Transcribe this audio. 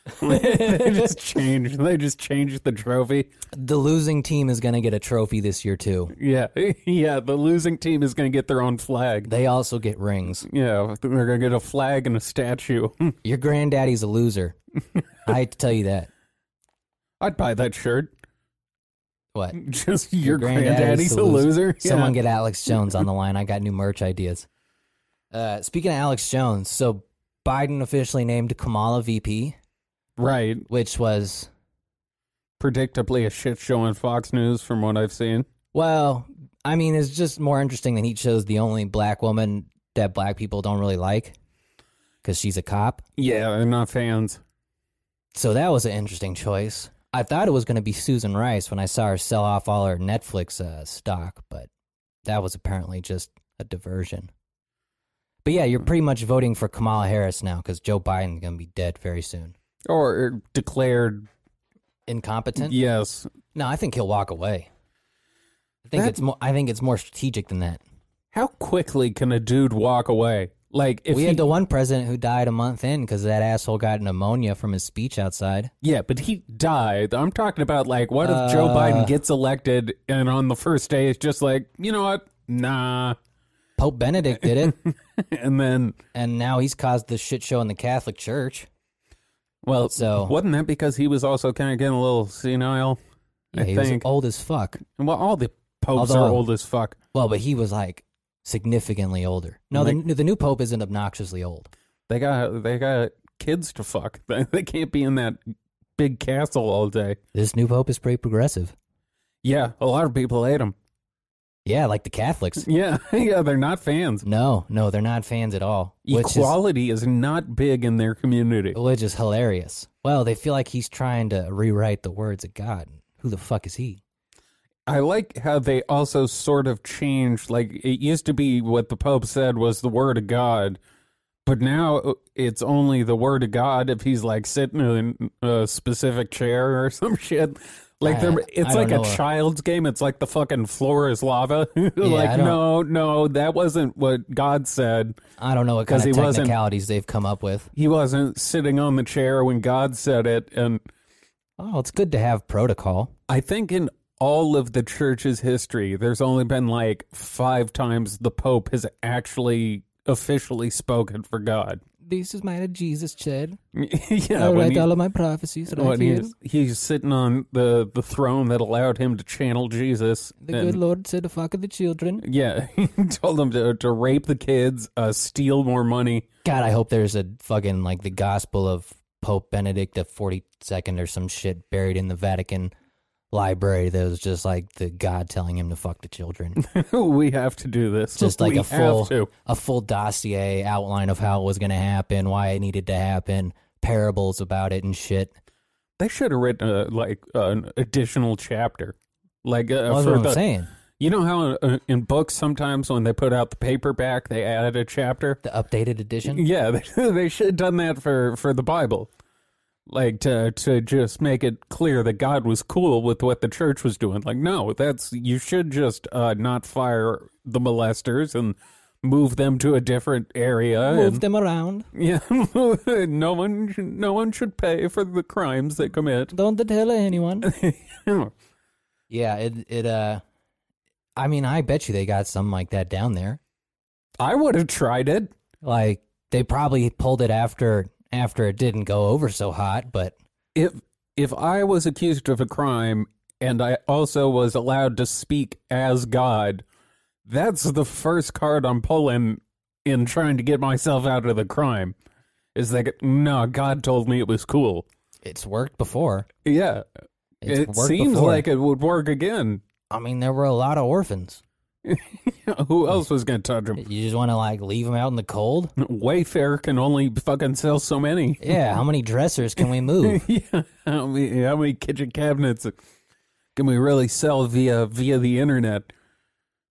they just changed. They just changed the trophy. The losing team is going to get a trophy this year too. Yeah, yeah. The losing team is going to get their own flag. They also get rings. Yeah, they're going to get a flag and a statue. Your granddaddy's a loser. I hate to tell you that. I'd buy that shirt. What? Just your, granddaddy's, a loser. Someone yeah. get Alex Jones on the line. I got new merch ideas. Uh, speaking of Alex Jones, so Biden officially named Kamala VP, right. which was Predictably, a shit show on Fox News, from what I've seen. well, I mean, it's just more interesting that he chose the only black woman that black people don't really like because she's a cop. Yeah, they're not fans. So that was an interesting choice. I thought it was going to be Susan Rice when I saw her sell off all her Netflix uh, stock, but that was apparently just a diversion. But yeah, you're pretty much voting for Kamala Harris now because Joe Biden's going to be dead very soon. Or uh, declared Incompetent? yes. No, I think he'll walk away. I think That- it's more. I think it's more strategic than that. How quickly can a dude walk away? Like if we he, had the one president who died a month in because that asshole got pneumonia from his speech outside. yeah, but he died. I'm talking about like what if Joe Uh, Biden gets elected and on the first day it's just like you know what nah, Pope Benedict did it, and then and now he's caused the shit show in the Catholic Church. well So- wasn't that because he was also kind of getting a little senile? Yeah, I he think. was old as fuck. well, all the popes are Although- old as fuck. Well, but he was like significantly older. No, the, the new pope isn't obnoxiously old. They got they got kids to fuck. They, they can't be in that big castle all day. This new pope is pretty progressive. Yeah, a lot of people hate him. Yeah, like the Catholics. Yeah, yeah, they're not fans. No, no, they're not fans at all. Which is, Equality is, not big in their community. which is hilarious. Well, they feel like he's trying to rewrite the words of God. Who the fuck is he? I like how they also sort of changed. Like it used to be what the Pope said was the word of God, but now uh, it's only the word of God if he's like sitting in a specific chair or some shit. Like they're, I- I it's don't like a know. child's game. It's like the fucking floor is lava. like I don't- no, no, that wasn't what God said. I don't know what kind 'Cause of he wasn't- technicalities they've come up with. He wasn't sitting on the chair when God said it, and Oh, it's good to have protocol. I think in all of the church's history, there's only been like five times the Pope has actually officially spoken for God. This is my Jesus, Chad. yeah, I when write he- all of my prophecies right when he here. is, he's sitting on the, the throne that allowed him to channel Jesus. The and- good Lord said to fuck the children. Yeah, he told them to, to rape the kids, uh, steal more money. God, I hope there's a fucking like the gospel of Pope Benedict the forty second or some shit buried in the Vatican library that was just like the God telling him to fuck the children. we have to do this. Just like We a full have to. a full dossier outline of how it was gonna happen, why it needed to happen, parables about it and shit. They should have written a, like an additional chapter. Like uh, Well, that's for what I'm the- saying. You know how uh, in books sometimes when they put out the paperback they added a chapter. The updated edition. Yeah, they, they should have done that for for the Bible. Like to to just make it clear that God was cool with what the church was doing. Like no, that's you should just uh, not fire the molesters and move them to a different area. Move and, them around. yeah, no one no one should pay for the crimes they commit. Don't tell anyone. Yeah, it it uh I mean, I bet you they got something like that down there. I would have tried it. Like they probably pulled it after after it didn't go over so hot, but if if I was accused of a crime and I also was allowed to speak as God, that's the first card I'm pulling in trying to get myself out of the crime. Is like, no, God told me it was cool. it's worked before. Yeah, It's it worked seems before. like it would work again. I mean, there were a lot of orphans. Who else was going to touch him? You just want to like leave them out in the cold? Wayfair can only fucking sell so many. Yeah, how many dressers can we move? yeah, how many, how many kitchen cabinets can we really sell via via the internet?